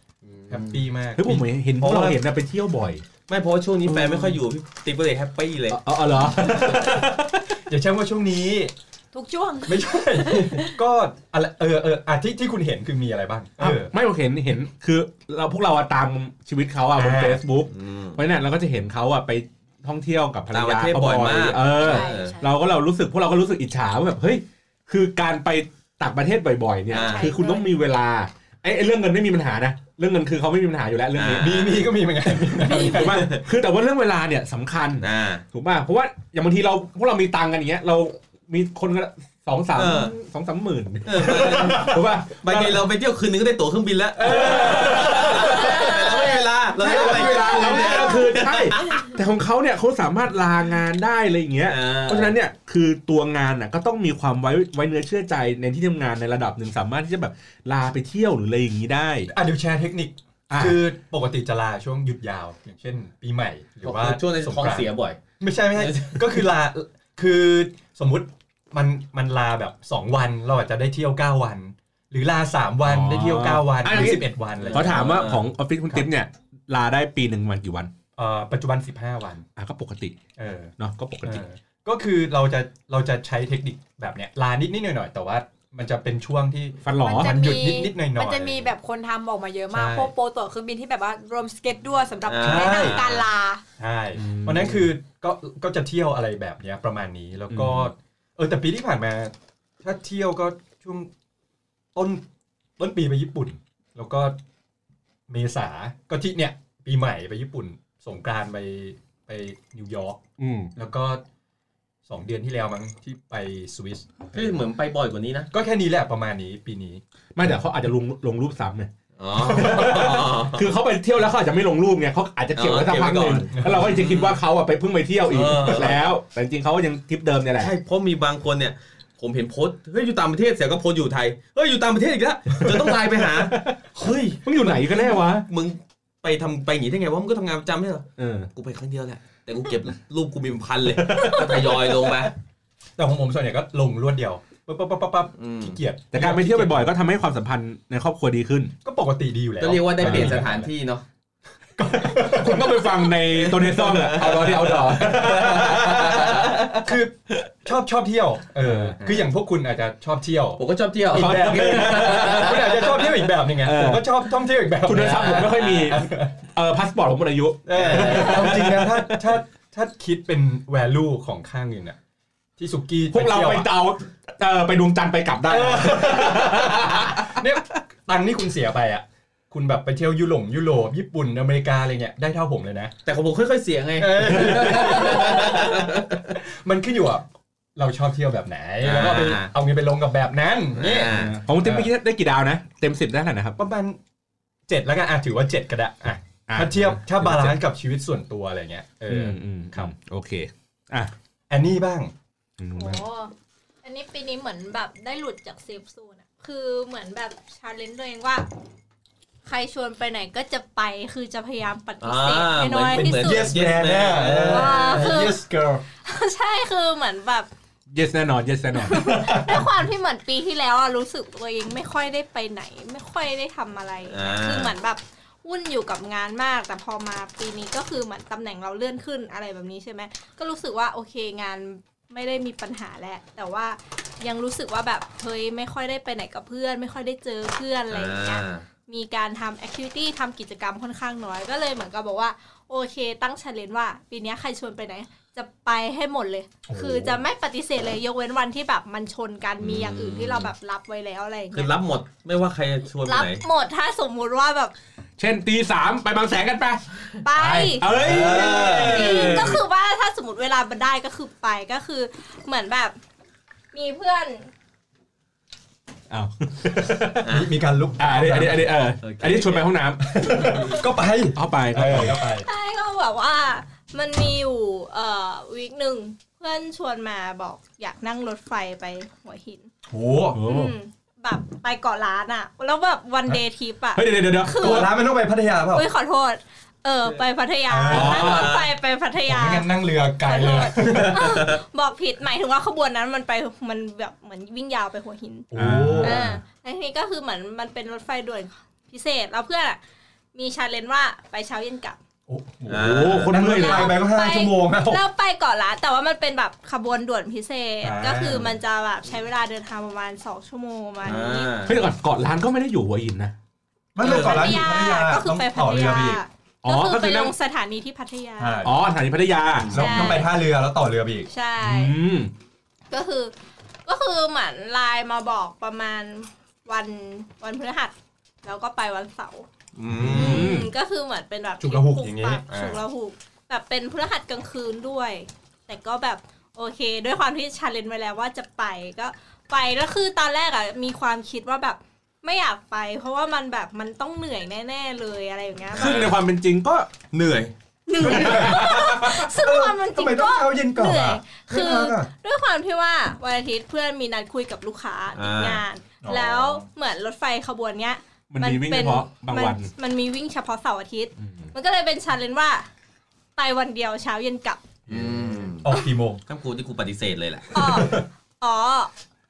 แฮปปี้มาก เฮ้ยผมเห็นพวก เพราะ เรา ว่า เห็นนะไปเที่ยวบ่อย ไม่เพราะว่าช่วงนี้แฟนไม่ค่อยอยู่พี่ติ๊กก็เลยแฮปปี้เลย อ๋อเหรอ อย่าใช้ว่าช่วงนี้ ทุกช่วง ไม่ใช่ ก็อะไรเออเอออ่ะที่ที่คุณเห็นคือมีอะไรบ้างเออ ไม่ผมเห็นเห็นคือเราพวกเราอะตามชีวิตเขาอะบน อ่า Facebook เพราะฉะนั้นเราก็จะเห็นเขาอะไปท่องเที่ยวกับภรร ต่างป ยา ระเทศ เขา บ่อยมาก เออ ใช่ใช่ เราก็เรารู้สึกพวกเราก็รู้สึกอิจฉาว่าแบบเฮ้ยคือการไปต่างประเทศบ่อยๆเนี่ย อ่า คือคุณต้องมีเวลาไอ้ไอ้เรื่องเงินไม่มีปัญหานะเรื่องเงินคือเขาไม่มีปัญหาอยู่แล้วเรื่องนี้ อ่า มีมีก็มีเหมือนกัน ถูกป่ะคือแต่ว่าเรื่องเวลาเนี่ยสำคัญ อ่า ถูกป่ะเพราะว่าอย่างบางทีเราพวกเรามีตังค์กันอย่างเงี้ยเรามีคนกันสองสาม เออ สองสามหมื่น เออ ถูกป่ะ บางทีเราไปเที่ยวคืนนึงก็ได้ตั๋วเครื่องบินแล้วแต่เราไม่มีเวลาเราไม่ เรา มีเวลาเรามีเวลาเรา ไม่ เนี่ย ได้ คือใช่แต่ของเขาเนี่ยเขาสามารถลางานได้อะไรอย่างเงี้ย เพราะฉะนั้นเนี่ยคือตัวงานน่ะก็ต้องมีความไว้ไว้เนื้อเชื่อใจในที่ทำงานในระดับหนึ่งสามารถที่จะแบบลาไปเที่ยวหรืออะไรอย่างนี้ได้ อ่ะเดี๋ยวแชร์เทคนิค อ่ะ คือปกติจะลาช่วงหยุดยาว อย่างเช่น ปีใหม่หรือว่า ช่วงในท้อง กรานต์ เสียบ่อย ไม่ใช่ไม่ใช่ ก็คือลาคือสมมุติมันมันลาแบบ 2 วันเราอาจจะได้เที่ยว 9 วัน หรือลา 3 วันได้เที่ยว 9 วันหรือ11 วันอะไรอย่าง เขา เงี้ย ถามว่า เออ ของออฟฟิศคุณติ๊บเนี่ยลาได้ปีหนึ่งวันกี่วัน เอ่อปัจจุบัน 15 วัน อ่ะก็ปกติ เออ เนาะก็ปกติ เออก็คือเราจะเราจะใช้เทคนิคแบบเนี้ยลานิดนิดหน่อยหน่อยๆแต่ว่ามันจะเป็นช่วงที่ ฟันหลอ มัจะ มันหยุ มี ดนิดๆหน่อยๆ มันจะมีแบบคนทำออกมาเยอะมาก ใช่ พวกโปรตั๋วเครื่องบินที่แบบว่ารวมสเก็ตด้วยสำหรับ อ่า แนะนำการลา ใช่เพราะฉะนั้นคือก็ก็จะเที่ยวอะไรแบบเนี้ยประมาณนี้แล้วก็เออแต่ปีที่ผ่านมา ถ้าเที่ยวก็ช่วงต้นต้นปีไปญี่ปุ่น แล้วก็เมษาก็ที่เนี่ย ปีใหม่ไปญี่ปุ่น สงกรานต์ไปไปนิวยอร์ก อืม แล้วก็สองเดือนที่แล้วมั้งที่ไปสวิส คือเหมือนไปบ่อยกว่านี้นะ ก็แค่นี้แหละประมาณนี้ปีนี้ ไม่แต่เขาอาจจะลงลงรูปซ้ำไง อ๋อ คือเขาไปเที่ยวแล้วเขาอาจจะไม่ลงรูปไงเขาอาจจะเก็บไว้ เออ สักพักหนึ่ง เก็บไว้ก่อน แล้วเราก็จะคิดว่าเขาอ่ะไปเพิ่งไปเที่ยวอีก เออ แล้ว แต่จริงๆเขาก็ยังทริปเดิมเนี่ยแหละ ใช่เพราะมีบางคนเนี่ย ผมเห็นโพสต์เฮ้ยอยู่ต่างประเทศเสียก็โพสต์อยู่ไทยเฮ้ยอยู่ต่างประเทศอีกแล้วจะต้องไลน์ไปหาเฮ้ย มึงอยู่ไหนกันแน่วะ มึงไปทำไปอย่างนี้ได้ไงวะมึงก็ทำงานประจำไม่ใช่เหรอ เออ กูไปครั้งเดียวแหละ แต่กูเก็บรูปกูมีเป็นพันเลย ก็ทยอยลงไป แต่ของผมส่วนใหญ่ก็ลงรวดเดียวปั๊บปั๊บปั๊บปั๊บปั๊บ อืม ขี้เกียจ แต่การไปเที่ยวบ่อยๆก็ทำให้ความสัมพันธ์ในครอบครัวดีขึ้น ก็ปกติดีอยู่แล้ว ก็เรียกว่าได้เปลี่ยนสถานที่เนาะ คุณก็ไปฟังในโตเนซอน เอาดอที่เอาดอ คือชอบชอบเที่ยว เออ เออ คืออย่างพวกคุณอาจจะชอบเที่ยว ผมก็ชอบเที่ยว อีกแบบห นึงคุณอาจจะชอบเที่ยวอีกแบบหนึงไง เออ ผมก็ชอบท่องเที่ยวอีกแบบ คุณทรัพย์ผมไม่ค่อยมีเออพาสปอร์ตผมหมดอายุ เออเอาจริงนะถ้าถ้าถ้าคิดเป็น value ของค่าเงินอ่ะ ที่สุกี้ พวกเราไป ที่ยวอะ ดาวเออไปดวงจันทร์ไปกลับได้นะ เนี่ยตังค์นี่คุณเสียไปอ่ะ คุณแบบไปเที่ยวยุโรปยุโรปญี่ปุ่นอเมริกาอะไรเงี้ยได้เท่าผมเลยนะ แต่ของผมค่อยๆเสียไง เออมันขึ้นอยู่กับเราชอบเที่ยวแบบไหน แล้วก็ไป อ่า เอาเงินไปลงกับแบบนั้นนี่ อ่า ของคุณเต็มเมื่อกี้ได้กี่ดาวนะ เต็มสิบได้เท่าไหร่นะครับ ประมาณเจ็ดแล้วกันอ่ะถือว่าเจ็ดก็ได้อ่ะ อ่ะ ถ้าเทียบถ้าบาลานซ์กับชีวิตส่วนตัวอะไรเงี้ยเอ อื อ ม อ อืม ครับ โอเค อ่ะ แอนนี่บ้าง อืม โอ้อันนี้ปีนี้เหมือนแบบได้หลุดจากเซฟโซนอะคือเหมือนแบบชาเลนจ์ตัวเองว่า ใครชวนไปไหนก็จะไป คือจะพยายามปฏิ อ่า เสธให้น้อยที่ เหมือน สุเหดมือน yes man เนี่ยเออ ว้าวคือ yes girl ใช่คือเหมือนแบบ yes แน่นอน yes แน่นอน ด้วยความที่เหมือนปีที่แล้วอะรู้สึกตัวเองไม่ค่อยได้ไปไหน ไม่ค่อยได้ทำอะไร อ่า คือเหมือนแบบวุ่นอยู่กับงานมาก แต่พอมาปีนี้ก็คือเหมือนตำแหน่งเราเลื่อนขึ้นอะไรแบบนี้ใช่ไหมก็รู้สึกว่าโอเคงานไม่ได้มีปัญหาแล้วแต่ว่ายังรู้สึกว่าแบบเฮ้ยไม่ค่อยได้ไปไหนกับเพื่อน ไม่ค่อยได้เจอเพื่อนอะไรอย่างเงี้ย อ่า มีการทำแอคทิวิตี้ทำกิจกรรมค่อนข้างน้อย ก็เลยเหมือนกับบอกว่า โอเค ตั้งช l เลน g e ว่า ปีเนี้ยใครชวนไปไหน จะไปให้หมดเลย โอ้โห คือจะไม่ปฏิเสธเลยยกเว้นวันที่แบบมันชนกันมีอย่างอื่น อืม ที่เราแบบรับไว้แล้วอะไรอย่าง คือ เงี้ย รับหมดไม่ว่าใครชวนไป รับ ไหน หมดถ้าสมมุติว่าแบบ เช่นตีสามไปบางแสนกันไป ไป เอ้ย จริงก็คือว่าถ้าสมมติเวลามันได้ก็คือไปก็คือเหมือนแบบ มีเพื่อน อ้าว มีมีการลุก อ่ะอันนี้อันนี้อันนี้เออ โอเค อันนี้ชวนไปห้องน้ ก็ไป ำเข้าไป เอ เข้า อ ไป ก็ไป ใช่ก็แบบว่ามันมีอยู่เอ่อวีคหนึ่งเพื่อนชวนมาบอกอยากนั่งรถไฟไปหัวหิน โห โอ้ อืมแบบไปเกาะล้านอะแล้วแบบวันเดย์ทริปอะ เฮ้ยเดี๋ยวเดี๋ยวเดี๋ยว คือ ตัวร้านมันต้องไปพัทยาเปล่า อุ้ยขอโทษ เออ ไปพัทยา อ๋อ นั่งรถไฟไปพัทยา ไม่งั้นนั่งเรือไก ข ล อ เล โท ย ษ บอกผิดหมายถึงว่าขบวนนั้นมันไปมันแบบเหมือนวิ่งยาวไปหัวหิน โอ้ อ่า อ่าแล้วทีนี้ก็คือเหมือนมันเป็นรถไฟด่วนพิเศษแล้วเพื่อนอะมีชาเลนจ์ว่าไปเช้าเย็นกลับ โอ้โห โอ้โหคนเมื่อยเลย นั่งรถไฟไปก็ห้า ไป ชั่วโมงแล้ว เราไปเกาะล้านแต่ว่ามันเป็นแบบขบวนด่วนพิเศษ อ่า ก็คือมันจะแบบใช้เวลาเดินทางประมาณสองชั่วโมงประมาณนี้ อ่า เฮ้ยเดี๋ยวก่อนเกาะล้านก็ไม่ได้อยู่หัวหินนะ มันเป็นเกาะ พั ร้าน ท อยู่ ยา พัทยา ก็คือ ต้อง ไปพั ต่อ ท เรือย า ไปอีก อ๋อก็คืก็คือไป อ ล นั่ง งสถานีที่พัทยา ใช่ อ๋อสถานีพัทยา ใช่ แล้วต้องไปท่าเรือแล้วต่อเรือไปอีก ใช่ อืม ก็คือ ก็คือเหมือนไลน์มาบอกประมาณวันวันพฤหัสแล้วก็ไปวันเสาร์ อื อื ม มก็คือเหมือนเป็นแบบ ฉุกละหุก ป อย่างงี้ ปั อ่า ฉุกละหุกแบบเป็นพฤหัสกลางคืนด้วย แต่ก็แบบโอเค ด้วยความที่ชาเลนจ์ไว้แล้วว่าจะไปก็ไปแล้วคือตอนแรกอะมีความคิดว่าแบบไม่อยากไป เพราะว่ามันแบบมันต้องเหนื่อยแน่ ๆ เลยอะไรอย่าง เงี้ย ซึ่งในความเป็นจริงก็ เหนื่อย เหนื่อยซึ่งความมันจ ทำ ริง ไมต้อง ก็ เช้าเย็นก่อน เหนื่อย อ่ะ คือ ไม่พักะ ด้วยความที่ว่าวันอาทิตย์เพื่อนมีนัดคุยกับลูกค้า อ่าง งาน อ๋อ แล้วเหมือนรถไฟขบวนเนี้ย มันมีวิ่งเฉพาะบางวัน มัมันมีวิ่งเฉพาะเสาร์อาทิตย์ อืม มันก็เลยเป็นชาเลนจ์ว่าไปวันเดียวเช้าเย็นกลับ อืม ออกกี่โมง ข้ามกูนี่กูปฏิเสธเลยแหละ ออกอ๋อ